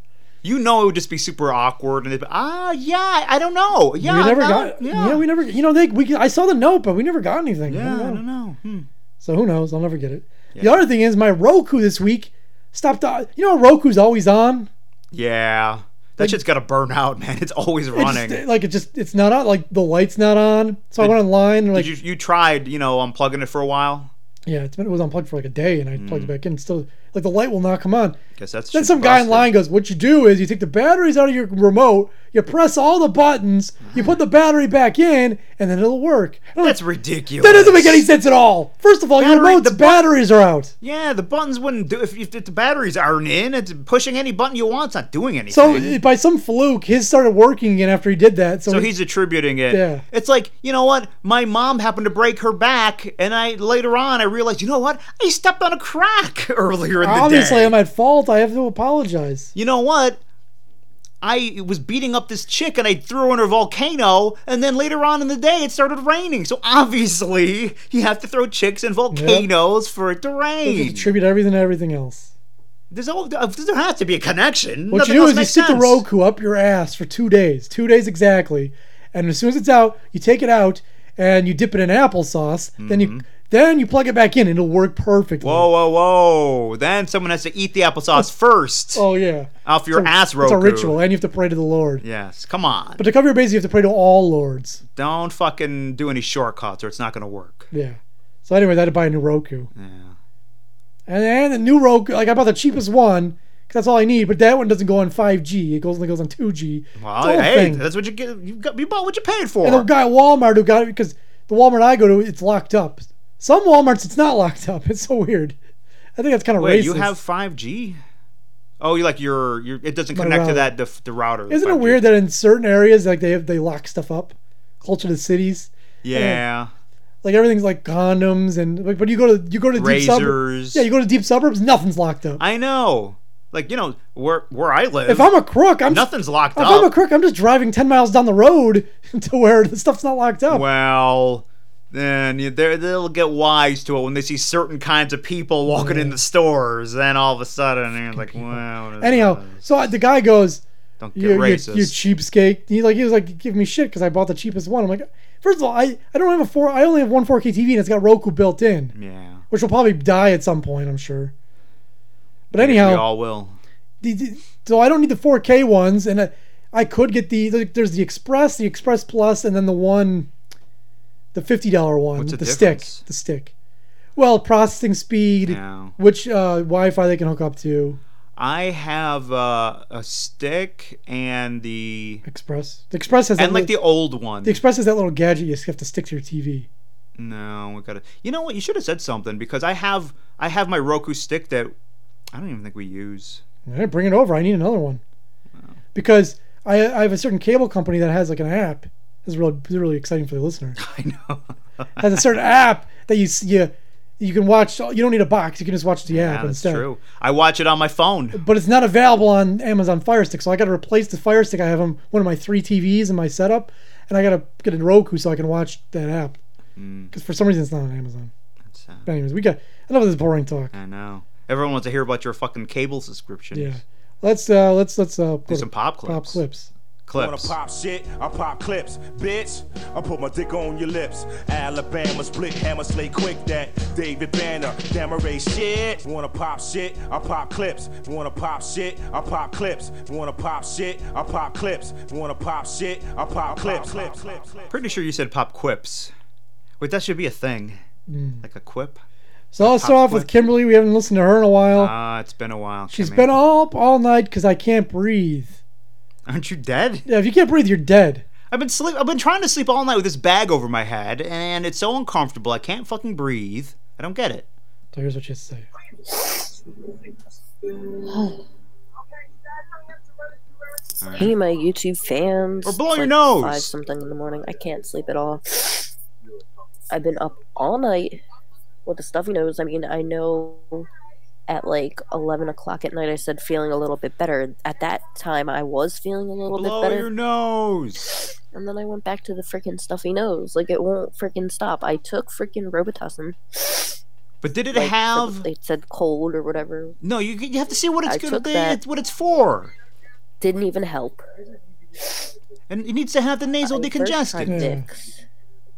you know, it would just be super awkward. And they'd be, ah, yeah, I don't know. Yeah, we never uh, got. Yeah. Yeah, we never. You know, they. We. I saw the note, but we never got anything. I Yeah, don't I know. don't know. Hmm. So who knows? I'll never get it. The other thing is my Roku this week stopped. o- You know, Roku's always on. Yeah. That shit's got to burn out, man. It's always It running. just, like it just. It's not on. Like the light's not on. So I went online and like. Did you you tried, you know, unplugging it for a while? yeah, it's been. It was unplugged for like a day, and I plugged it Hmm. back in. Still, like the light will not come on. Guess that's Then just some guy in busted. line goes, "What you do is you take the batteries out of your remote, you press all the buttons, you put the battery back in, and then it'll work." And I'm like, That's ridiculous. that doesn't make any sense at all. First of all, your Battery- remote's the batteries are out, Yeah, the buttons wouldn't do if, if the batteries aren't in. It's pushing any button you want's not doing anything. so by some fluke, his started working again after he did that. So, So he's attributing it. Yeah. It's like, you know what? My mom happened to break her back, and I later on I realized, you know what? I stepped on a crack earlier in the obviously, day. I'm at fault. I have to apologize. you know what? I was beating up this chick and I threw her in her volcano, and then later on in the day it started raining. So obviously, you have to throw chicks in volcanoes for it to rain. Attribute everything to everything else. There's all, there has to be a connection. What Nothing you do else is you makes stick the sense. Roku up your ass for two days, two days exactly, and as soon as it's out, you take it out and you dip it in applesauce. Then you then you plug it back in, and it'll work perfectly. Mm-hmm. Whoa, whoa, whoa. Then someone has to eat the applesauce first Oh yeah, off your ass Roku. it's a ritual, and you have to pray to the Lord. Yes, come on. But to cover your bases, you have to pray to all lords. Don't fucking do any shortcuts or it's not going to work. Yeah. So anyway, I had to buy a new Roku, Yeah. and and the new Roku, like I bought the cheapest one. 'cause That's all I need, but that one doesn't go on 5G. It goes only goes on 2G. It's a Well, whole hey, thing. that's what you get. You, got, you bought what you paid for. And the guy at Walmart who got it because the Walmart I go to, it's locked up. Some Walmarts, it's not locked up. It's so weird. I think that's kind of Wait, racist. you have 5G? Oh, you like your your it doesn't My connect to router. that the, f- the router. the Isn't it 5G. weird that in certain areas, like they have, they lock stuff up, closer to cities, Yeah. like everything's like condoms and like. But you go to you go to deep suburbs. Razors. Yeah, you go to deep suburbs, nothing's locked up. I know. Like, you know, where where I Oh. live, if I'm a crook, I'm nothing's locked If up. I'm a crook, I'm just driving ten miles down the road to where the stuff's not locked up. well, then you, they're- they'll get wise to it when they see certain kinds of people walking in the stores. Then all of a sudden, they're like, well, what is Anyhow, that? so I- the guy goes. don't get you, you, racist. you cheapskate. He like he was like give me shit because I bought the cheapest one. I'm like, first of all, I, I don't have a four. I only have one 4K TV and it's got Roku built in, yeah. which will probably die at some point, I'm sure. But we anyhow, all will. the, the- so I don't need the 4K ones, and I, I could get the like, there's the Express, the Express Plus, and then the one, the fifty dollar one, What's the stick, difference? the stick. Well, processing speed, Yeah. which uh, Wi-Fi they can hook up to I have uh, a stick and the Express. The Express has and that like li- the old one. the Express has that little gadget you have to stick to your TV. No, we gotta. You know what? You should have said something because I have I have my Roku stick that I don't even think we use. All right, bring it over. I need another one because I, I have a certain cable company that has like an app. This is really this is really exciting for the listener. I know. has a certain app that you s- you you can watch. You don't need a box. You can just watch the yeah, app that's instead. true. I watch it on my phone. But it's not available on Amazon Fire Stick, so I got to replace the Fire Stick I have on one of my three TVs in my setup, and I got to get a Roku so I can watch that app. Mm. Because for some reason it's not on Amazon. That's, uh, But anyways, we got enough of this boring talk. I know. Everyone wants to hear about your fucking cable subscriptions. Yeah, let's uh let's let's uh Do some pop clips. pop clips. Wanna clips. pop shit? I pop clips, bitch. I put my dick on your lips. Alabama split hammer slay quick that David Banner, Damaray shit. Wanna pop shit? I pop clips. Wanna pop shit? I pop clips. Wanna pop shit? I pop clips. Wanna pop shit? I pop clips. clips, clips, clips. Pretty sure you said pop quips. Wait, that should be a thing. Mm. Like a quip? So I'll start off with Kimberly. We haven't listened to her in a while. Ah, it's been a while. She's Kimmy. been up all night because I can't breathe. Aren't you dead? Yeah, if you can't breathe, you're dead. I've been sleep. I've been trying to sleep all night with this bag over my head, and it's so uncomfortable. I can't fucking breathe. I don't get it. So here's what she has to say. Hey, my YouTube fans. Or blow your It's like nose. Five something in the morning. I can't sleep at all. I've been up all night with a stuffy nose. I mean, I know at like 11 o'clock at night I said feeling a little bit better. At that time, I was feeling a little Blow bit better. your nose. And then I went back to the freaking stuffy nose. Like, it won't freaking stop. I took freaking Robitussin. But did it Like, have? It said cold or whatever. No, you you have to see what I it's gonna took be. that. It's what it's for. Didn't even help. And it needs to have the nasal I first tried decongestant. Yeah. Vicks,